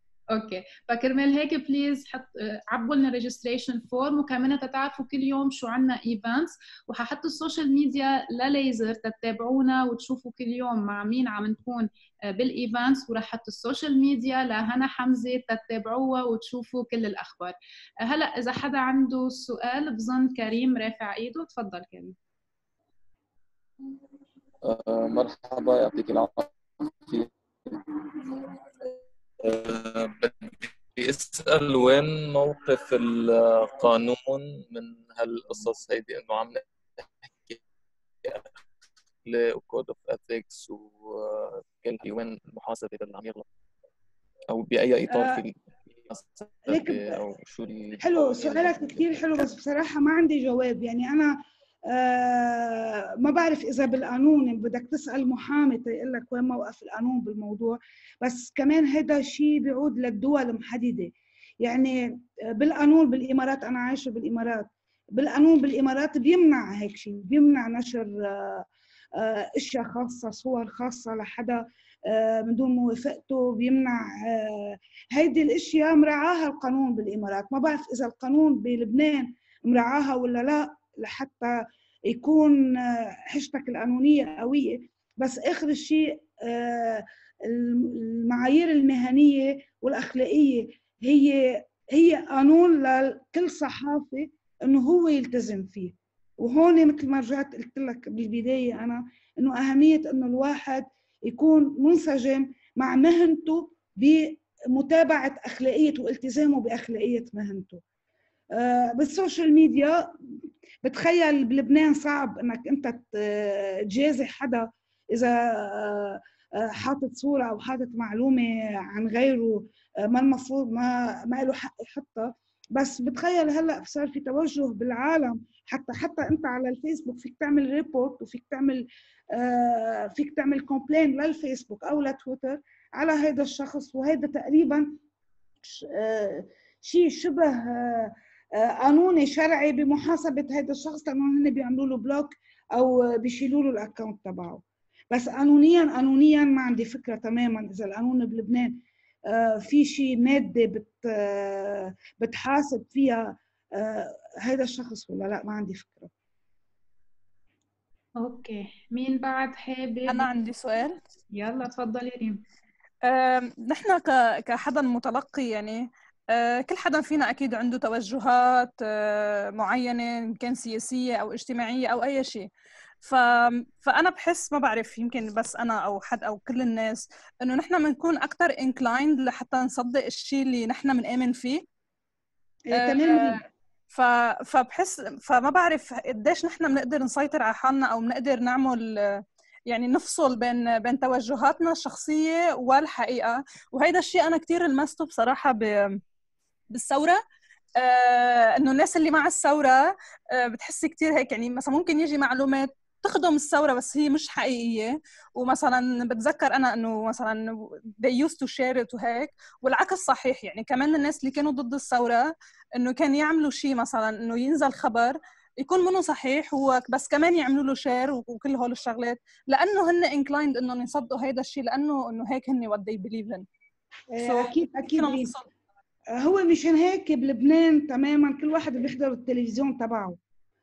أوكي. فكرمال هيك بليز حط عبوا لنا ريجستريشن فورم وكمان تتعرفوا كل يوم شو عنا ايفنتس وححط السوشيال ميديا لليزر تتابعونا وتشوفوا كل يوم مع مين عم نكون آه، بالايفنتس وراح أحط السوشيال ميديا لهنا حمزة تتابعوها وتشوفوا كل الأخبار. آه، هلا إذا حدا عنده سؤال بظن كريم رافع إيده. تفضل كريم. آه، مرحبا يعطيك العافية. بدي اسال وين موقف القانون من هالقصص هيدي؟ إنه عم نحكي أخلاق وكود اوف اثكس وكل وين المحاسبة اللي عم يغلط؟ أو بأي إطار آه، في أو شو حلو سؤالك كثير حلو بس بصراحة ما عندي جواب. يعني أنا آه ما بعرف إذا بالقانون بدك تسأل محامي تيقول لك وين موقف القانون بالموضوع. بس كمان هذا شيء بيعود للدول محددة. يعني بالقانون بالإمارات أنا عايشة بالإمارات. بالقانون بالإمارات بيمنع هيك شيء بيمنع نشر آه أشياء خاصة صور خاصة لحدا آه، من دون موافقته. بيمنع آه، هيدي الأشياء مرعاها القانون بالإمارات. ما بعرف إذا القانون بلبنان مرعاها ولا لا. لحتى يكون حشتك القانونية قوية. بس آخر شيء آه، المعايير المهنية والأخلاقية هي هي قانون لكل صحافي إنه هو يلتزم فيه. وهون مثل ما رجعت قلت لك بالبداية أنا إنه أهمية إنه الواحد يكون منسجم مع مهنته بمتابعة أخلاقية وإلتزامه بأخلاقية مهنته. آه، بالسوشيال ميديا. بتخيل بلبنان صعب إنك أنت تجازي حدا إذا آه، حاطط صورة أو حاطط معلومة عن غيره آه، ما المفروض ما ما له حق يحطها. بس بتخيل هلأ صار في توجه بالعالم. حتى حتى أنت على الفيسبوك فيك تعمل ريبورت وفيك تعمل فيك تعمل كومبلين للفيسبوك أو لتويتر على هذا الشخص. وهذا تقريبا شيء شبه قانوني شرعي بمحاسبة هذا الشخص لأنه هن بيعملوا له بلوك أو بيشيلوا له الاكونت تبعه. بس قانونيا قانونيا ما عندي فكرة تماما إذا القانون بلبنان آه، في شيء مادة بت آه، بتحاسب فيها هذا آه، الشخص ولا لا؟ ما عندي فكرة. أوكي. مين بعد حابب؟ أنا عندي سؤال. يلا تفضلي ريم. نحن كحدا متلقي يعني آه، كل حدا فينا أكيد عنده توجهات آه، معينة إن كان سياسية أو اجتماعية أو أي شيء. ف... فأنا بحس ما بعرف يمكن بس أنا أو حد أو كل الناس إنه نحن بنكون أكثر انكلايند لحتى نصدق الشيء اللي نحن بنآمن فيه. إيه تمام ف... فبحس فما بعرف قديش نحن بنقدر نسيطر على حالنا أو بنقدر نعمل يعني نفصل بين بين توجهاتنا الشخصية والحقيقة. وهيدا الشيء أنا كثير لمسته بصراحة ب... بالثورة. آه إنه الناس اللي مع الثورة آه بتحسي كثير هيك يعني مثلا ممكن يجي معلومات بتخدم الثورة بس هي مش حقيقية. ومثلا بتذكر أنا إنه مثلا they used to share it وهيك. والعكس صحيح يعني كمان الناس اللي كانوا ضد الثورة إنه كان يعملوا شيء مثلا إنه ينزل خبر يكون منه صحيح هو بس كمان يعملوا له شير وكل هول الشغلات. لأنه هن انكلايند إنهم يصدقوا هيدا الشيء لأنه إنه هيك هن what they believe in. so أكيد أكيد. هو مشان هيك بلبنان تماما كل واحد بيحضر التلفزيون تبعه.